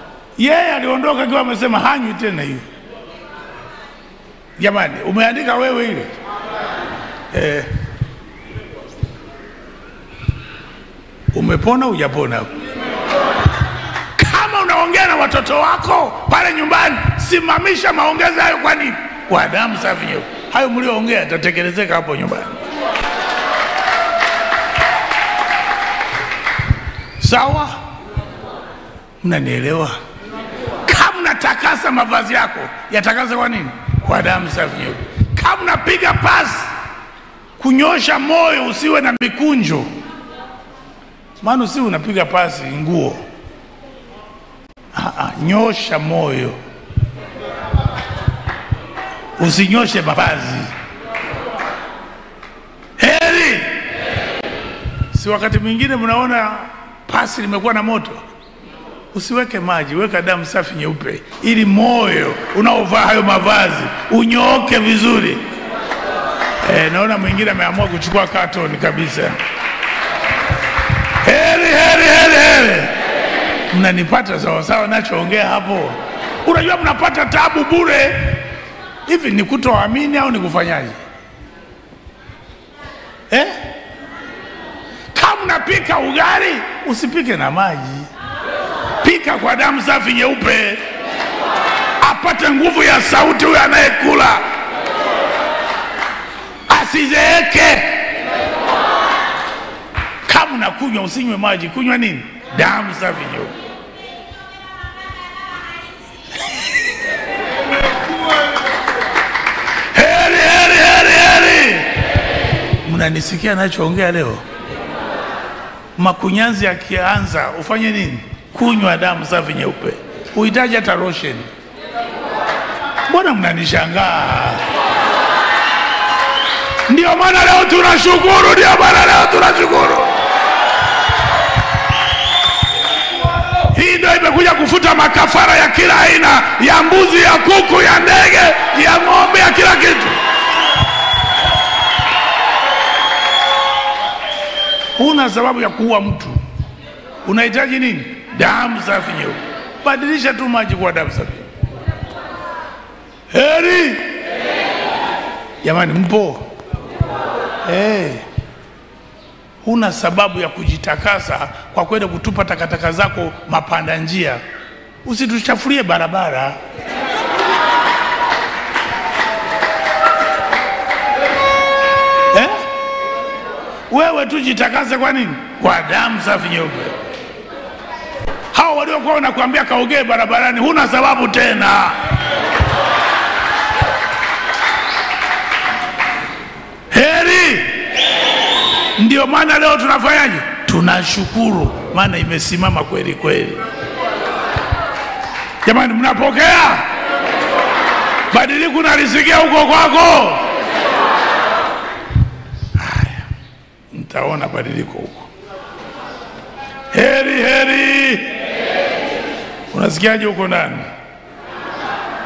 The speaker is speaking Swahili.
Yeye aliondoka akiwa amesema hanywi tena hiyo. Jamani, umeandika wewe ile eh. Umepona ujapona? Kama unaongea na watoto wako pale nyumbani, simamisha maongezi hayo. Kwa nini? Kwa damu safi hayo mlioongea yatatekelezeka hapo nyumbani. Sawa, mnanielewa? Kama natakasa mavazi yako, yatakasa kwa nini? Kwa damu safi nyeupe. Kama unapiga pasi, kunyosha moyo, usiwe na mikunjo, maana usiwe unapiga pasi nguo. Aa, ah, nyosha moyo, usinyoshe mavazi. Heri si wakati mwingine mnaona pasi limekuwa na moto, usiweke maji, weka damu safi nyeupe, ili moyo unaovaa hayo mavazi unyooke vizuri. Eh, naona mwingine ameamua kuchukua katoni kabisa. Heri, heri, heri, heri. Mnanipata sawasawa nachoongea hapo? Unajua mnapata tabu bure. Hivi ni kutoamini au ni kufanyaje eh? Unapika ugali usipike na maji, pika kwa damu safi nyeupe, apate nguvu ya sauti huyo anayekula, asizeeke. Kama unakunywa usinywe maji, kunywa nini? Damu safi nyeupe. Heri, heri, heri, heri. Mnanisikia nachoongea leo? Makunyanzi yakianza ufanye nini? Kunywa damu safi nyeupe, uhitaji hata lotion. Mbona mnanishangaa? Ndio maana leo tunashukuru, ndio maana leo tunashukuru. Hii ndio imekuja kufuta makafara ya kila aina, ya mbuzi, ya kuku, ya ndege, ya ng'ombe, ya kila kitu. Huna sababu ya kuua mtu, unahitaji nini? Damu safi nyeupe. Badilisha tu maji kuwa damu safi. Heri jamani, mpo hey. Huna sababu ya kujitakasa kwa kwenda kutupa takataka zako mapanda njia. Usituchafulie barabara. Wewe tu jitakase. Kwa nini? Kwa damu safi nyeupe. Hao waliokuwa wanakuambia kaogee barabarani, huna sababu tena. Heri. Ndio maana leo tunafanyaje? Tunashukuru, maana imesimama kweli kweli. Jamani, mnapokea? Badiliko nalisikia huko kwako. Haya, mtaona badiliko huko. Heri, heri. Unasikiaje huko ndani